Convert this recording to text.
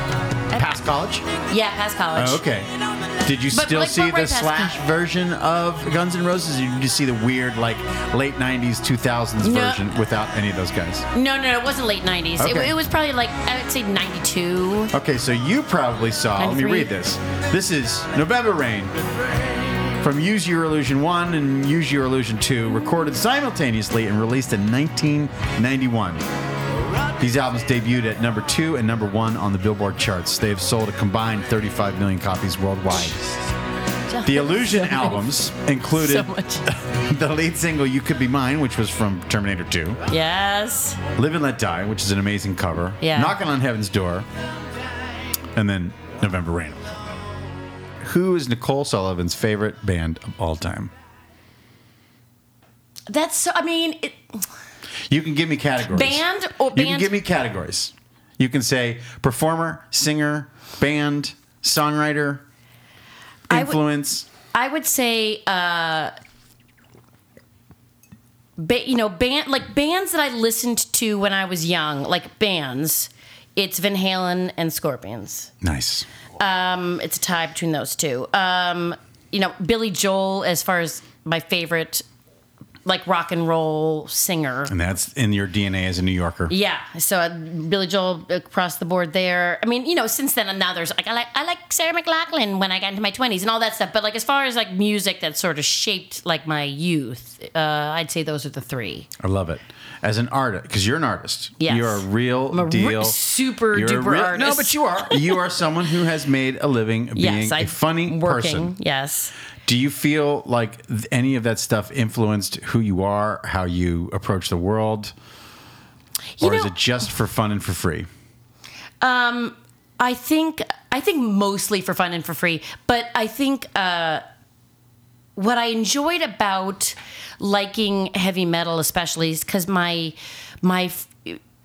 Past college? Yeah, past college. Oh, okay. Did you But, still like, see but the right past slash college. version of Guns N' Roses? Or did you just see the weird, like, late 90s, 2000s No. version without any of those guys? No, no, no, it wasn't late '90s. It- Okay. It, was probably like I would say '92. Okay, so you probably saw. Let me 93. read this. This is November Rain from Use Your Illusion 1 and Use Your Illusion 2, recorded simultaneously and released in 1991. These albums debuted at number 2 and number 1 on the Billboard charts. They have sold a combined 35 million copies worldwide. The Illusion albums So included much. the lead single You Could Be Mine, which was from Terminator 2, Yes. Live and Let Die, which is an amazing cover, Yeah. Knocking on Heaven's Door, and then November Rain. Who is Nicole Sullivan's favorite band of all time? That's. So, I mean, it, You can give me categories. Band or You can band- give me categories. You can say performer, singer, band, songwriter, I would- influence. I would say, uh, ba- you know, band like bands that I listened to when I was young, like bands. It's Van Halen and Scorpions. nice. Um, it's a tie between those two. Um, you know, Billy Joel as far as my favorite, like rock and roll singer. And that's in your DNA as a New Yorker. Yeah, so uh, Billy Joel across the board there. I mean, you know, since then and now there's like I like I like Sarah McLachlan when I got into my twenties and all that stuff. But like as far as like music that sort of shaped like my youth, uh, I'd say those are the three. I love it. As an artist, because you're an artist. Yes. You're a real I'm a re- deal. super you're a duper No, artist. but you are. You are someone who has made a living being yes, a I'm funny working. person. Yes, Do you feel like th- any of that stuff influenced who you are, how you approach the world? You or is know- it just for fun and for free? I think I think mostly for fun and for free, but I think uh, what I enjoyed about liking heavy metal, especially, is because my my f-